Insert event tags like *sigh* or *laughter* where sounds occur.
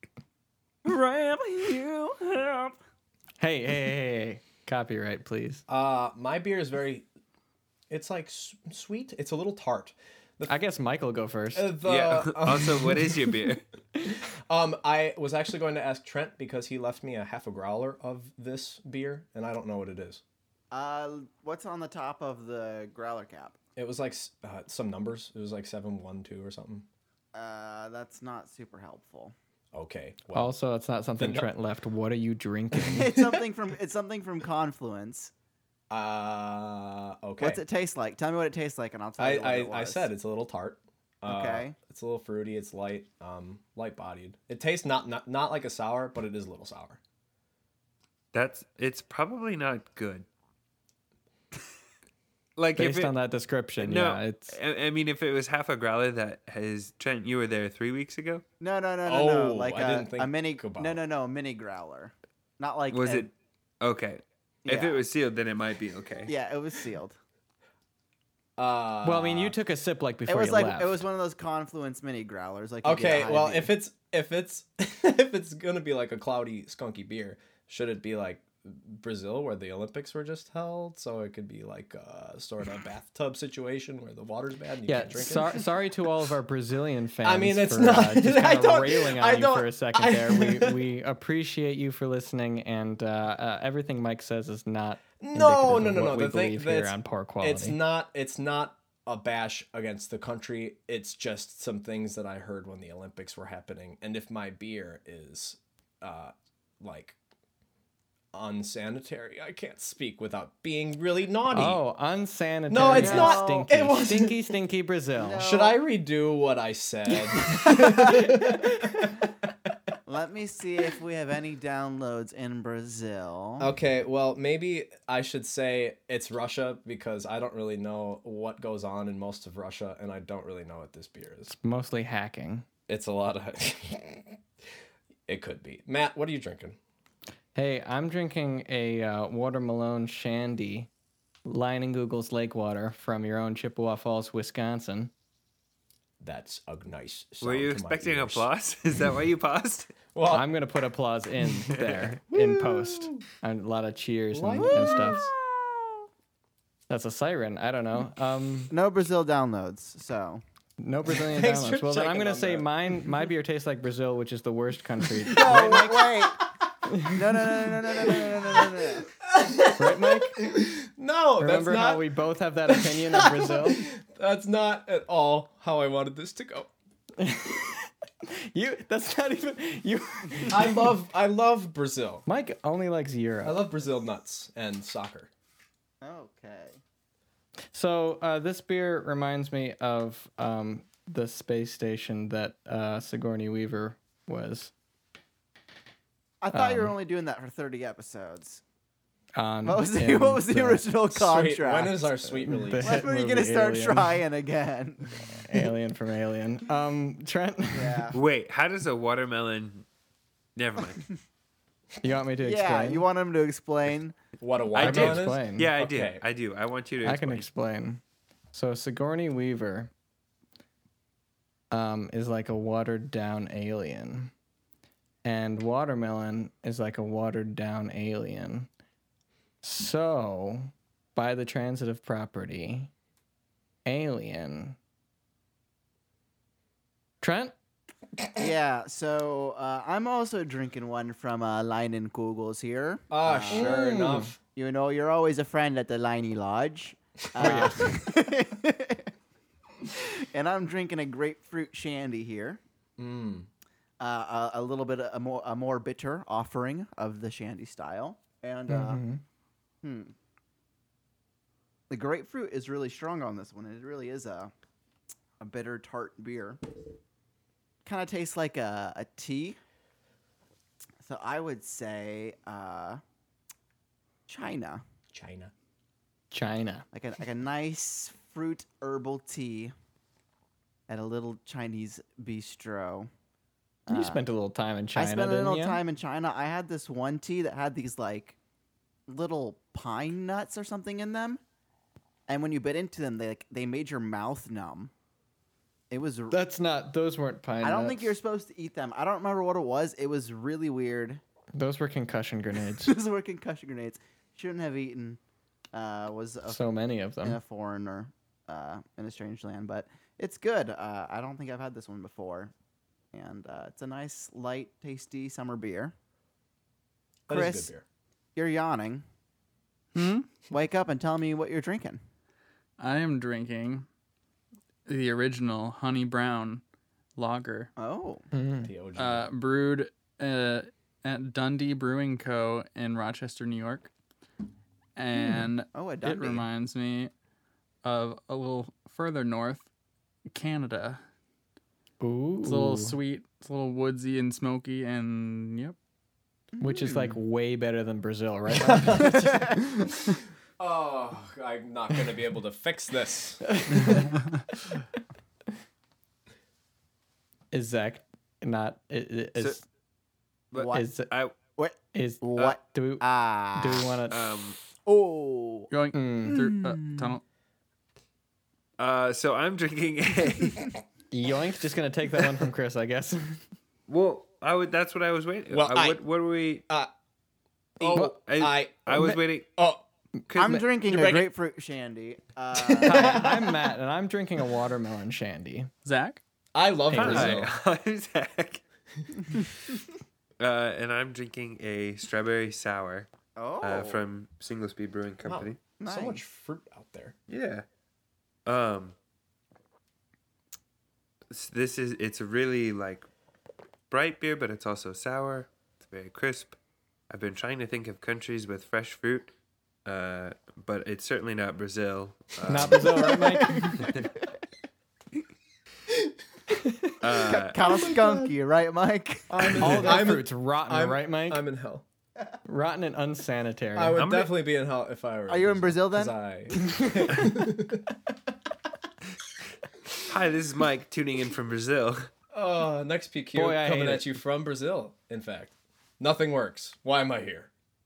*laughs* Hey, hey, hey, hey. Copyright, please. Uh, my beer is very. It's like s- sweet. It's a little tart. I guess Michael go first. Uh, the- yeah. *laughs* also, what is your beer? Um, I was actually going to ask Trent because he left me a half a growler of this beer, and I don't know what it is. Uh, what's on the top of the growler cap? It was like s- uh, some numbers. It was like seven one two or something. Uh, that's not *laughs* super helpful. *laughs* Okay. Well, also, it's not something The no- Trent left. What are you *laughs* drinking? It's something from it's something from Confluence. uh, okay. Oh. What's it taste like? Tell me what it tastes like, and I'll tell I you what I, it was. I said it's a little tart. Uh, Okay. It's a little fruity. It's light. Um, light bodied. It tastes not, not not like a sour, but it is a little sour. That's it's probably not good. *laughs* Like Based if it, on that description, no, yeah, it's I, I mean, if it was half a growler that has Trent, you were there three weeks ago. No, no, no, no, no. Oh, Like I a- didn't a think mini. No, about- no, no. A mini growler. Not like Was a- it okay? If Yeah. it was sealed, then it might be okay. Yeah, it *laughs* was sealed. Uh, well. I mean, you took a sip like before it was you like left. it was one of those Confluence mini growlers. Like you get Okay, at well, Hy-Vee. if it's if it's *laughs* if it's gonna be like a cloudy, skunky beer, should it be like Brazil, where the Olympics were just held? So it could be like a sort of bathtub situation where the water's bad and you yeah. can't drink Sor- it. sorry to all of our Brazilian fans. *laughs* I mean, it's for, not- Uh, *laughs* just I kinda don't- railing on I you don't- for a second I- *laughs* there. We we appreciate you for listening, and uh, uh, everything Mike says is not. No, indicative no, of no, what no, We the thing- believe here that's- on poor quality. It's not. It's not a bash against the country. It's just some things that I heard when the Olympics were happening, and if my beer is, uh, like. Unsanitary. I can't speak without being really naughty. Oh, unsanitary. No, it's and not- Stinky, it wasn't- *laughs* stinky, stinky Brazil. No. Should I redo what I said? Let me see if we have any downloads in Brazil. okay, well, maybe I should say it's Russia because I don't really know what goes on in most of Russia and I don't really know what this beer is. Mostly hacking. It's a lot of. *laughs* it could be. Matt, what are you drinking? Hey, I'm drinking a uh, watermelon shandy Lion and Google's lake water from your own Chippewa Falls, Wisconsin. That's a nice. Sound Were you to my expecting ears. applause? *laughs* Is that why you paused? Well, I'm gonna put *laughs* applause in there in post, and a lot of cheers and, and stuff. That's a siren. I don't know. Um, No Brazil downloads, so *laughs* no Brazilian Thanks for downloads. Well, then I'm checking gonna on say that. mine. *laughs* My beer tastes like Brazil, which is the worst country. No, wait, *laughs* No, no, no, no, no, no, no, no, no, no, no. right, *laughs* Mike? no, that's Remember not. how we both have that *laughs* opinion of Brazil? That's not at all how I wanted this to go. You. That's not even *laughs* you. *laughs* I love. I love Brazil. Mike only likes Europe. I love Brazil nuts and soccer. Okay. So uh, this beer reminds me of um, the space station that uh, Sigourney Weaver was I thought you were only doing that for 30 episodes. on. What was the, in *laughs* what was the original Sweet. contract? When is our sweet release? hit when are you movie gonna start Alien? trying again? Alien from Alien. Um, Trent, Yeah. Wait, how does a watermelon? Never mind. *laughs* you want me to yeah. explain? You want him to explain? What a I I can did. watermelon is? explain. Yeah, I Okay. do. I do. I want you to. I can explain. So Sigourney Weaver um, is like a watered down alien, and watermelon is like a watered down alien. So, by the transitive property, alien. Trent, Yeah. So uh, I'm also drinking one from uh, Line and Google's here. Ah, sure enough. You know, you're always a friend at the Liney Lodge. Uh, *laughs* and I'm drinking a grapefruit shandy here. Mm. Uh, a, a little bit a more a more bitter offering of the shandy style, and uh, hmm. the grapefruit is really strong on this one. It really is a a bitter tart beer. Kind of tastes like a, a tea. So I would say uh, China China. China. like a like a nice fruit herbal tea at a little Chinese bistro. You Uh, spent a little time in China. I spent a didn't little you? time in China. I had this one tea that had these like little pine nuts or something in them, and when you bit into them, they like, they made your mouth numb. It was. r- That's not. Those weren't pine. I don't think nuts. you're supposed to eat them. I don't remember what it was. It was really weird. *laughs* Those were concussion grenades. Those were concussion grenades. Shouldn't have eaten. Uh, was a so many of them. in a foreigner uh, in a strange land, but it's good. Uh, I don't think I've had this one before, and uh, it's a nice, light, tasty summer beer. That is a Chris. good beer. You're yawning. Hmm? Wake up and tell me what you're drinking. I am drinking the original Honey Brown Lager, Oh, The OG. uh, brewed uh, at Dundee Brewing Co. in Rochester, New York. And oh, a it Dundee. reminds me of a little further north, Canada. Ooh. It's a little sweet, it's a little woodsy and smoky, and yep. which is like way better than Brazil, right? Mike? oh, I'm not gonna be able to fix this. is Zach not i- i- is But What? is I what? is uh, What? do we Ah. do we want to? um. oh. Going Mm. through uh, Hmm. tunnel. Uh. So I'm drinking a. Yoink, just gonna take that one from Chris, I guess. well, I would. That's what I was waiting. Well, I- what, what were we? Uh, Oh, I, I, was ma- waiting. Oh, I'm drinking a ready? grapefruit shandy. *laughs* Uh, Hi, I'm Matt, and I'm drinking a watermelon shandy. Zach? I love Hey, Brazil. Hi, *laughs* I'm Zach. uh, and I'm drinking a strawberry sour oh, uh, from Single Speed Brewing Company. So nice. much fruit out there. Yeah. Um. s- This is it's a really like bright beer, but it's also sour. It's very crisp. I've been trying to think of countries with fresh fruit, uh, but it's certainly not Brazil. Uh, Not Brazil, *laughs* right, Mike? Oh. uh, Kind of skunky, right, Mike? I'm in, *laughs* All that I'm, fruit's rotten, I'm- right, Mike? I'm in hell. rotten and unsanitary. I would I'm gonna- definitely be in hell if I were. Are you in Brazil 'cause then? I- hi, this is Mike tuning in from Brazil. *laughs* Oh, next PQ Boy, I coming hate at it. you from Brazil. In fact, nothing works. Why am I here?